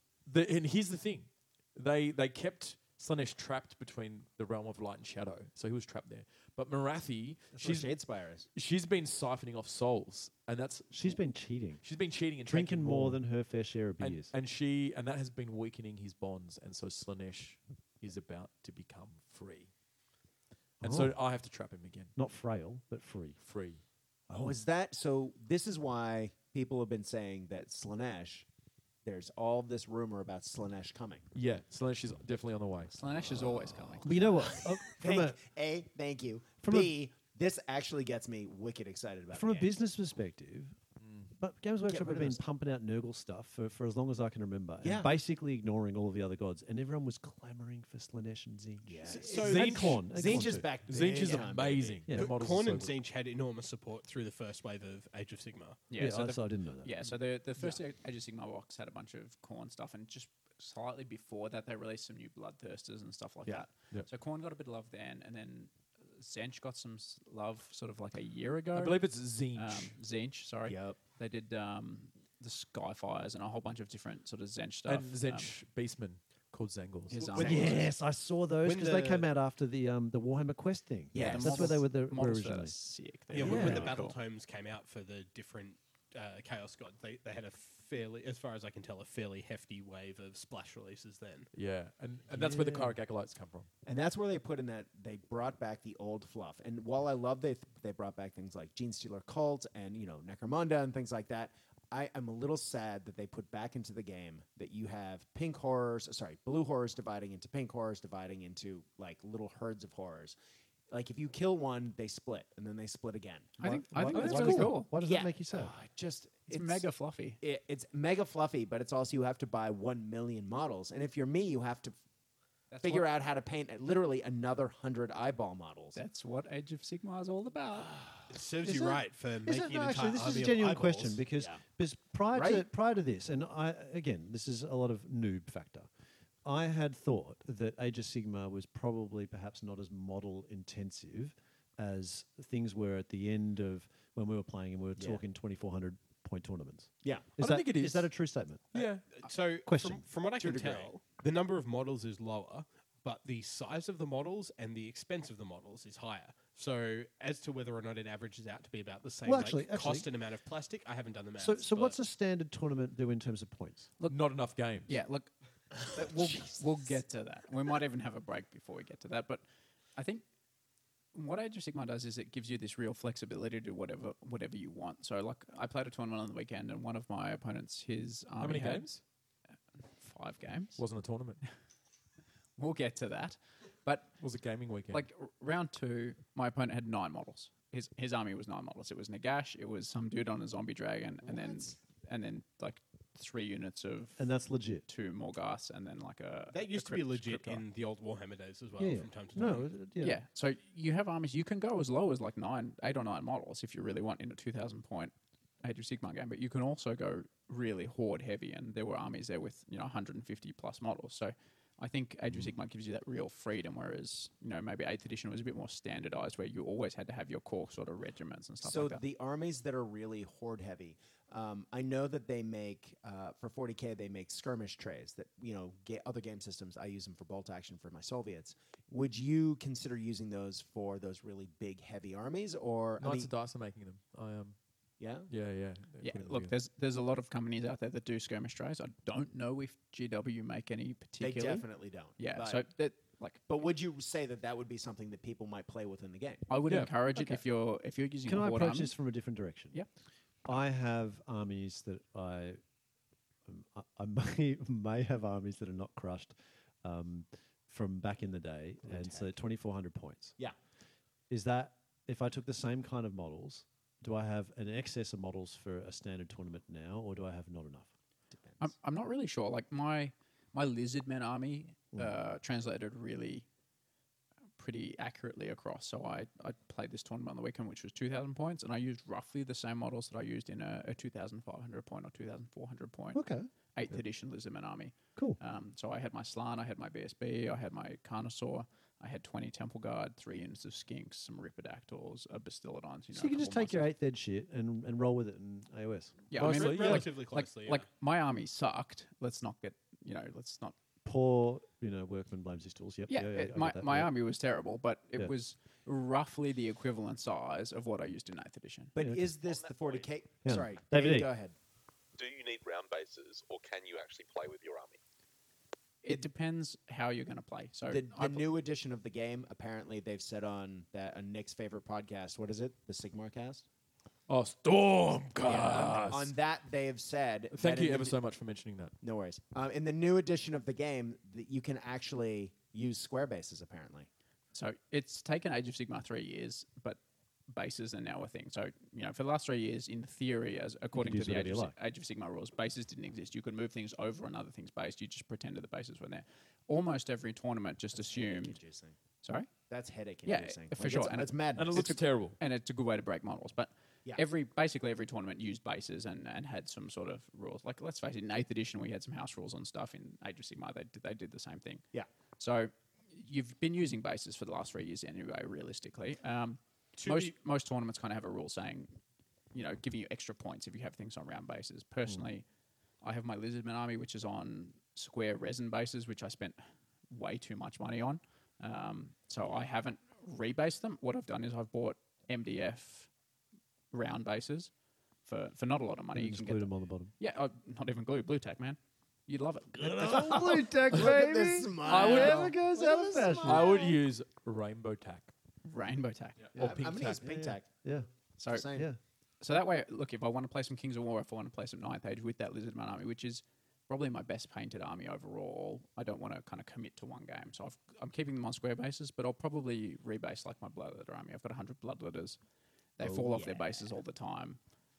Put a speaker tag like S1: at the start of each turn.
S1: the and here's the thing, they they kept Slanesh trapped between the realm of light and shadow, so he was trapped there. But Marathi, she's
S2: Spire is.
S1: she's been siphoning off souls, and that's
S3: She's been cheating,
S1: she's been cheating and
S3: drinking more than her fair share of
S1: and,
S3: beers.
S1: and she and that has been weakening his bonds, and so Slanesh is about to become free, and so
S3: Oh.
S1: I have to trap him again.
S3: Not frail, but free.
S1: Free.
S2: Oh, is that so? This is why people have been saying that Slanesh. There's all this rumor about Slanesh coming.
S1: Yeah, Slanesh is definitely on the way.
S4: Slanesh is always coming.
S3: But you know what? Uh, from
S2: Thank,
S3: a,
S2: a, thank you.
S3: from a-
S2: B, this actually gets me wicked excited about.
S3: from a
S2: the game.
S3: business perspective, but Games Workshop
S2: rid
S3: have
S2: of
S3: been
S2: those.
S3: pumping out Nurgle stuff for, for as long as I can remember,
S2: Yeah.
S3: and basically ignoring all of the other gods, and everyone was clamoring for Slanesh and Zinj.
S2: Yeah.
S5: So
S3: And
S5: Zinj-
S3: Khorne, and
S2: Zinj
S3: Khorne
S2: is
S3: too.
S2: back.
S1: Zinch is
S2: big time,
S1: amazing.
S3: Yeah.
S1: The
S5: But
S1: models
S5: Korn
S1: are
S5: and
S1: so good.
S5: Zinch had enormous support through the first wave of Age of Sigma.
S3: Yeah,
S4: so
S3: I,
S4: the-
S3: so I didn't know that.
S4: Yeah, so the the first Age Age of Sigma box had a bunch of corn stuff, and just slightly before that, they released some new Bloodthirsters and stuff like that.
S1: Yep.
S4: So corn got a bit of love then, and then Zench got some s- love sort of like a year ago.
S1: I believe it's Zinch.
S4: um, Zench, sorry.
S2: Yep.
S4: They did um, the Skyfires and a whole bunch of different sort of Zench stuff.
S1: and Zinch Beastman called Zangors.
S4: His
S1: Well,
S4: army.
S3: Yes, I saw those
S5: When
S3: because they
S5: the-
S3: came out after the um, the Warhammer Quest thing.
S4: Yeah,
S3: that's
S4: the
S3: where they were,
S4: models-
S3: the, were
S4: models for that are
S3: originally.
S4: sick. They
S5: Yeah,
S4: were
S5: when
S4: really
S5: the
S4: cool.
S5: battle tomes came out for the different uh, Chaos Gods, they, they had a fairly, as far as I can tell, a fairly hefty wave of splash releases then.
S1: Yeah, and, and that's where the Kyric Acolytes come from.
S2: And that's where they put in that they brought back the old fluff. And while I love they they brought back things like Gene Stealer Cult and you know Necromunda and things like that, I am a little sad that they put back into the game that you have pink horrors, sorry, blue horrors dividing into pink horrors, dividing into like little herds of horrors. Like if you kill one, they split and then they split again.
S4: I think, I think
S3: Why
S4: Oh, that's
S3: does
S4: really
S3: that-
S4: cool.
S3: Why does
S2: Yeah.
S3: that make you sad?
S2: Oh, it just
S4: It's, mega fluffy.
S2: it, it's mega fluffy, but it's also you have to buy one million models, and if you're me, you have to
S4: That's
S2: figure
S4: what,
S2: out how to paint at literally another hundred eyeball models.
S4: That's what Age of Sigma is all about.
S5: It serves
S3: Is
S5: you
S3: it-
S5: right for
S3: Is
S5: making
S3: it-
S5: an
S3: no,
S5: entire
S3: actually, this is
S5: army
S3: a
S5: of
S3: genuine
S5: eyeballs.
S3: question because because prior to
S2: Right?
S3: prior to this, and I again, this is a lot of noob factor. I had thought that Age of Sigma was probably perhaps not as model intensive as things were at the end of when we were playing and we were
S2: Yeah.
S3: talking twenty four hundred point tournaments.
S2: Yeah.
S3: Is
S1: I don't
S3: that,
S1: think it
S3: Is
S1: is.
S3: that a true statement?
S1: Yeah,
S5: So,
S3: Question.
S5: From, from what I
S2: To a
S5: can
S2: degree.
S5: tell, the number of models is lower, but the size of the models and the expense of the models is higher. So, as to whether or not it averages out to be about the same
S3: Well,
S5: like,
S3: actually- actually-
S5: cost and amount of plastic, I haven't done the math.
S3: So, so what's
S5: but
S3: a standard tournament do in terms of points?
S1: look, not enough games.
S4: Yeah, look, that- we'll, we'll get to that. We might even have a break before we get to that. But I think what Age of Sigma does is it gives you this real flexibility to do whatever whatever you want. So, like, I played a tournament on the weekend, and one of my opponents, his army
S1: How many
S4: had
S1: games?
S4: Five games.
S1: Wasn't a tournament.
S4: We'll get to that. But
S1: was a gaming weekend.
S4: like r- round two, my opponent had nine models. His his army was nine models. It was Nagash. It was some dude on a zombie dragon, and then and then like three units of
S3: And that's legit.
S4: two Morgas, and then like a a
S5: that used to be
S4: crypt-
S5: legit
S4: cryptar.
S5: in the old Warhammer days as well,
S3: yeah.
S5: from time to time.
S3: No. uh,
S4: Yeah.
S3: Yeah.
S4: So you have armies. You can go as low as like nine, eight or nine models if you really want in a two thousand point Age of Sigma game. But you can also go really horde heavy, and there were armies there with you know one hundred and fifty plus models. So I think Age of Sigma gives you that real freedom, whereas you know maybe Eighth Edition was a bit more standardized, where you always had to have your core sort of regiments and stuff
S2: so
S4: like that.
S2: the armies that are really horde heavy um, i know that they make uh, for 40k they make skirmish trays that you know ga- other game systems i use them for bolt action for my soviets would you consider using those for those really big heavy armies or I
S1: Knights
S2: mean,
S1: of Dice are making them. I um,
S2: yeah
S1: yeah, yeah.
S4: yeah, look, there's there's a lot of companies out there that do skirmish trays. I don't know if GW make any
S2: they
S4: particularly.
S2: definitely don't
S4: Yeah,
S2: but,
S4: so that like
S2: but would you say that that would be something that people might play with in the game
S4: I would
S1: Yeah.
S4: encourage it if you're if you're using.
S3: Can
S4: a
S3: I
S4: horde
S3: approach
S4: army.
S3: this from a different direction?
S4: Yeah.
S3: I have armies that I, um, I, I may, may have armies that are not crushed um, from back in the day, and so 2,400 points.
S2: yeah
S3: Is that if I took the same kind of models, do I have an excess of models for a standard tournament now, or do I have not enough? Um,
S4: I'm, I'm not really sure. Like my my lizardmen army
S3: Hmm.
S4: uh, translated really pretty accurately across. So I, I played this tournament on the weekend, which was 2,000 points, and I used roughly the same models that I used in a, a 2,500 point or 2,400 point
S3: Okay.
S4: eighth edition Lizardman army.
S3: Cool.
S4: Um, so I had my Slan, I had my BSB, I had my Carnosaur, I had 20 Temple Guard, three units of Skinks, some Ripidactyls, a Bastillodons. You know,
S3: So you
S4: a
S3: can just
S4: couple
S3: take your eighth
S4: monsters.
S3: ed shit and, and roll with it in AOS.
S4: Yeah, I mean,
S1: Mostly,
S4: like-
S1: yeah.
S5: Relatively
S4: like,
S5: closely.
S4: like
S5: yeah.
S4: my army sucked. Let's not get, you know, let's not
S3: Poor, you know, workman blames his tools. Yep.
S4: Yeah,
S3: yeah,
S4: it-
S3: I get
S4: my,
S3: that,
S4: my
S3: yeah.
S4: army was terrible, but it
S3: Yeah.
S4: was roughly the equivalent size of what I used in 9th edition.
S2: But
S3: Yeah, okay.
S2: is this the 40k?
S3: Yeah.
S2: Sorry,
S3: David
S2: David,
S3: E.
S2: go ahead.
S6: Do you need round bases, or can you actually play with your army?
S4: It depends how you're going to play. So
S2: The,
S4: I
S2: the new edition of the game, apparently they've said on that on Nick's favorite podcast, what is it? The Sigmar cast?
S1: Oh, Stormcast.
S2: on, on that they have said
S1: Thank
S2: that in
S1: you
S2: the
S1: ever
S2: new-
S1: so much for mentioning that.
S2: No worries. Um, in the new edition of the game, that you can actually use square bases apparently.
S4: So it's taken Age of Sigma three years, but bases are now a thing. So you know, for the last three years, in theory, as according
S3: do
S4: to the
S3: whatever
S4: Age
S3: you
S4: of, Si-
S3: like.
S4: Age of Sigma rules, bases didn't exist. You could move things over another thing's base. You just pretended the bases were there. Almost every tournament just assumed.
S2: Inducing.
S4: Sorry.
S2: That's headache
S4: Yeah,
S2: inducing.
S4: for sure.
S2: It's,
S4: And
S2: it's
S4: it-
S2: madness.
S1: And it looks
S2: It's-
S1: terrible.
S4: and it's a good way to break models. But
S2: Yeah.
S4: every basically every tournament used bases and, and had some sort of rules. Like let's face it, in eighth edition we had some house rules on stuff. In Age of Sigma, they did, they did the same thing.
S2: Yeah.
S4: So you've been using bases for the last three years anyway. Realistically, um,
S1: To
S4: most
S1: be-
S4: most tournaments kind of have a rule saying, you know, giving you extra points if you have things on round bases. Personally, I have my Lizardman army, which is on square resin bases, which I spent way too much money on. Um, so I haven't rebased them. What I've done is I've bought MDF round bases for, for not a lot of money.
S3: And
S4: You
S3: just
S4: can
S3: glued
S4: get
S3: them
S4: them.
S3: on the bottom.
S4: Yeah, uh, not even glue, blue tack, man. You'd love it.
S3: Blue tech, baby.
S2: Look at this smile.
S3: Never goes out of fashion.
S1: I would use Rainbow Tack.
S4: Rainbow tack.
S2: Yeah,
S1: Or
S2: I'm-
S1: pink
S2: I'm gonna
S1: tack.
S2: use pink tack.
S3: Yeah.
S4: So
S2: Same.
S3: Yeah.
S4: So that way, look, if I want to play some Kings of War, if I want to play some Ninth Age with that Lizardman army, which is probably my best painted army overall, I don't want to kind of commit to one game. So I've, I'm keeping them on square bases, but I'll probably rebase like my Bloodletter army. I've got 100 Bloodletters. They fall off their bases all the time.